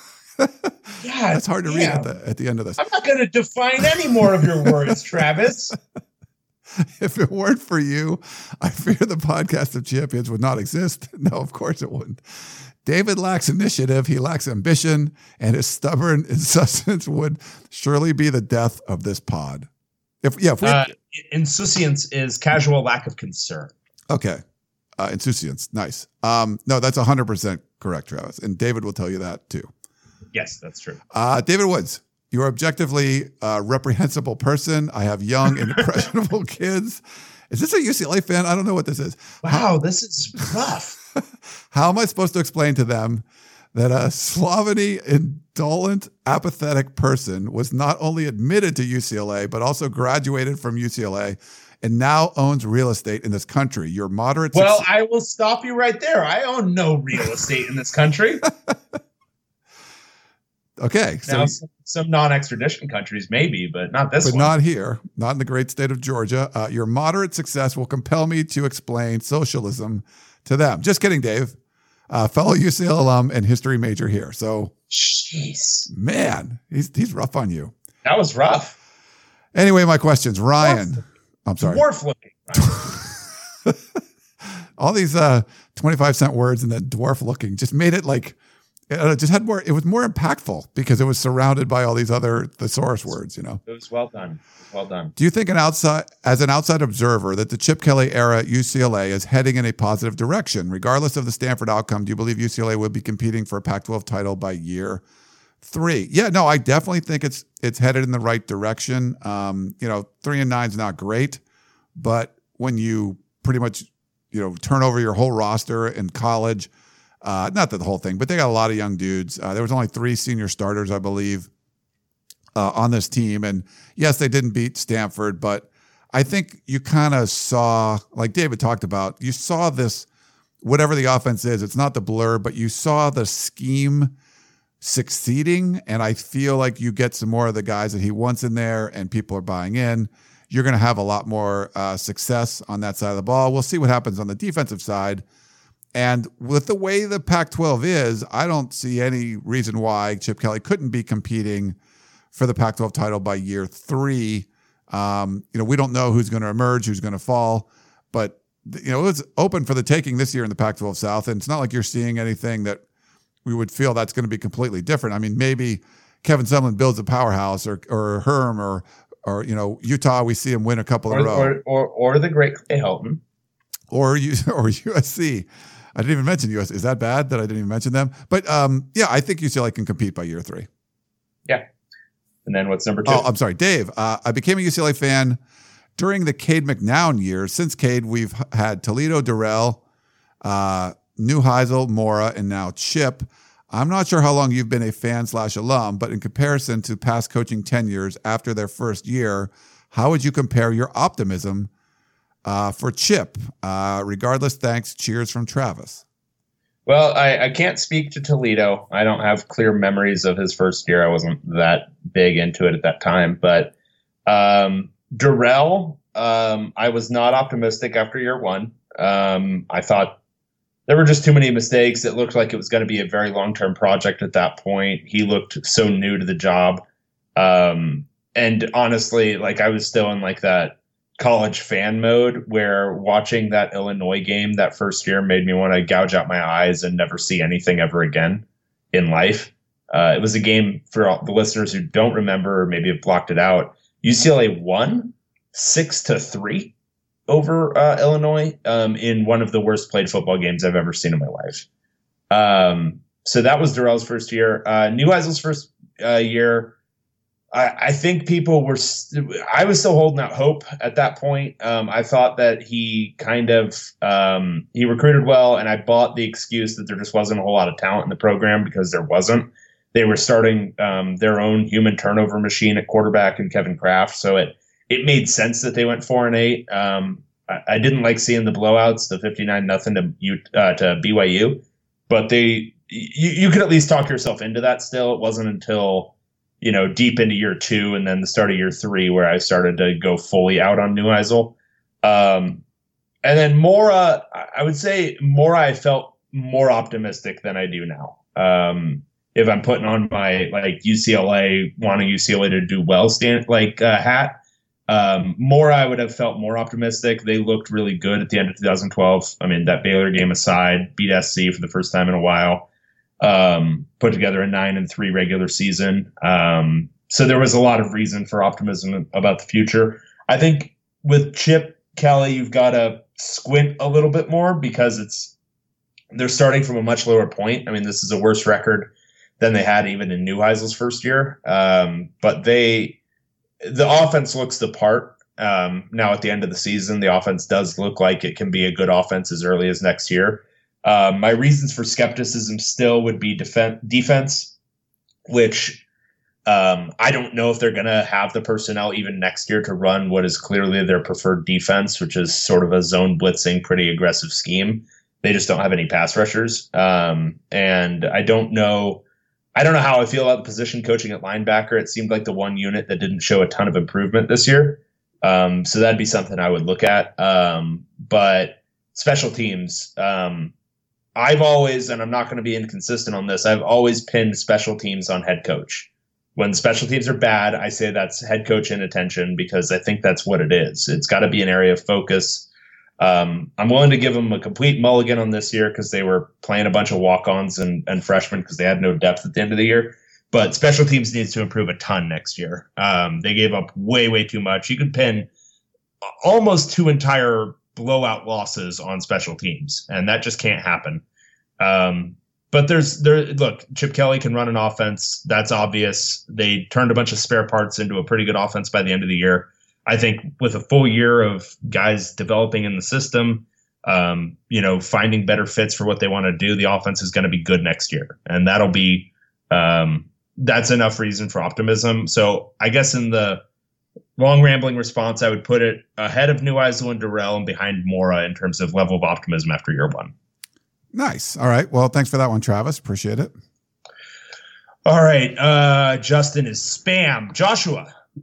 Yeah. that's hard to read at the at the end of this. I'm not going to define any more of your words, Travis. If it weren't for you, I fear the podcast of champions would not exist. No, of course it wouldn't. David lacks initiative, he lacks ambition, and his stubborn insistence would surely be the death of this pod. If yeah, if we Uh, insouciance is casual lack of concern. okay, uh, insouciance, nice. Um, no, that's hundred percent correct, Travis, and David will tell you that too. Yes, that's true. Uh, David Woods, you're objectively a reprehensible person. I have young and impressionable kids. Is this a UCLA fan? I don't know what this is. Wow, this is rough. How am I supposed to explain to them that a slovenly, indolent, apathetic person was not only admitted to UCLA, but also graduated from UCLA and now owns real estate in this country? Your moderate well, success- I will stop you right there. I own no real estate in this country. okay, so now, some, some non-extradition countries maybe, but not this but one. not here, not in the great state of Georgia. Uh, your moderate success will compel me to explain socialism to them. Just kidding, Dave. Uh, fellow UCL alum and history major here. So, Jeez, man, he's he's rough on you. that was rough. Anyway, my questions, Ryan. I'm sorry. Dwarf looking. All these uh, 25 cent words and then dwarf looking just made it like it just had more. It was more impactful because it was surrounded by all these other thesaurus words. You know. It was well done. Well done. Do you think an outside, as an outside observer, that the Chip Kelly era at UCLA is heading in a positive direction, regardless of the Stanford outcome? Do you believe UCLA will be competing for a Pac-12 title by year three? Yeah, no, I definitely think it's it's headed in the right direction. Um, you know, three and nine is not great, but when you pretty much you know turn over your whole roster in college, uh, not that the whole thing, but they got a lot of young dudes. Uh, there was only three senior starters, I believe uh, on this team. And yes, they didn't beat Stanford, but I think you kind of saw, like David talked about, you saw this, whatever the offense is, it's not the blur, but you saw the scheme succeeding. And I feel like you get some more of the guys that he wants in there and people are buying in. You're going to have a lot more uh, success on that side of the ball. We'll see what happens on the defensive side. And with the way the Pac 12 is, I don't see any reason why Chip Kelly couldn't be competing for the Pac 12 title by year three. Um, you know, we don't know who's going to emerge, who's going to fall, but, you know, it's open for the taking this year in the Pac 12 South. And it's not like you're seeing anything that we would feel that's going to be completely different. I mean, maybe Kevin Sumlin builds a powerhouse or, or Herm or, or, you know, Utah, we see him win a couple in a Or, row or, or, or the great Clay Helton. or or USC. I didn't even mention US. Is that bad that I didn't even mention them? But um, yeah, I think UCLA can compete by year three. Yeah. And then what's number two? Oh, I'm sorry, Dave. Uh, I became a UCLA fan during the Cade McNown years. Since Cade, we've had Toledo, Dorrell, uh, Neuheisel, Mora, and now Chip. I'm not sure how long you've been a fan slash alum, but in comparison to past coaching tenures after their first year, how would you compare your optimism uh, for Chip? Uh, regardless, thanks. Cheers from Travis. Well, I, I can't speak to Toledo. I don't have clear memories of his first year. I wasn't that big into it at that time. But um, Dorrell, um, I was not optimistic after year one. Um, I thought there were just too many mistakes. It looked like it was going to be a very long term project at that point. He looked so new to the job. Um, and honestly, like I was still in like that college fan mode where watching that Illinois game that first year made me want to gouge out my eyes and never see anything ever again in life. Uh, it was a game for all the listeners who don't remember or maybe have blocked it out. UCLA won six to three over uh, Illinois um, in one of the worst played football games I've ever seen in my life. Um, so that was Dorrell's first year. Uh, Neuheisel's first uh, year. I, I think people were. St- I was still holding out hope at that point. Um, I thought that he kind of um, he recruited well, and I bought the excuse that there just wasn't a whole lot of talent in the program because there wasn't. They were starting um, their own human turnover machine at quarterback and Kevin Craft, so it it made sense that they went four and eight. Um, I, I didn't like seeing the blowouts, the fifty nine nothing to uh, to BYU, but they you, you could at least talk yourself into that. Still, it wasn't until you know, deep into year two and then the start of year three where I started to go fully out on Neuheisel. Um, and then Mora, I would say Mora, I felt more optimistic than I do now. Um, if I'm putting on my like UCLA, wanting UCLA to do well stand like uh, hat, um, more I would have felt more optimistic. They looked really good at the end of 2012. I mean, that Baylor game aside, beat SC for the first time in a while um, put together a nine and three regular season. Um, so there was a lot of reason for optimism about the future. I think with Chip Kelly, you've got to squint a little bit more because it's they're starting from a much lower point. I mean, this is a worse record than they had even in New Neuheisel's first year. Um, but they the offense looks the part. Um, now at the end of the season, the offense does look like it can be a good offense as early as next year. Um, my reasons for skepticism still would be defen- defense, which um, I don't know if they're going to have the personnel even next year to run what is clearly their preferred defense, which is sort of a zone blitzing, pretty aggressive scheme. They just don't have any pass rushers, um, and I don't know. I don't know how I feel about the position coaching at linebacker. It seemed like the one unit that didn't show a ton of improvement this year. Um, so that'd be something I would look at. Um, but special teams, um, I've always, and I'm not going to be inconsistent on this, I've always pinned special teams on head coach. When special teams are bad, I say that's head coach inattention because I think that's what it is. It's got to be an area of focus. Um, I'm willing to give them a complete mulligan on this year because they were playing a bunch of walk-ons and, and freshmen because they had no depth at the end of the year. But special teams needs to improve a ton next year. Um, they gave up way, way too much. You could pin almost two entire blowout losses on special teams, and that just can't happen. Um, but there's there look, Chip Kelly can run an offense. That's obvious. They turned a bunch of spare parts into a pretty good offense by the end of the year. I think with a full year of guys developing in the system, um, you know, finding better fits for what they want to do, the offense is going to be good next year, and that'll be um, that's enough reason for optimism. So I guess in the long rambling response, I would put it ahead of New Neuheisel and Dorrell and behind Mora in terms of level of optimism after year one. Nice. All right. Well, thanks for that one, Travis. Appreciate it. All right. Uh, Justin is spam. Joshua,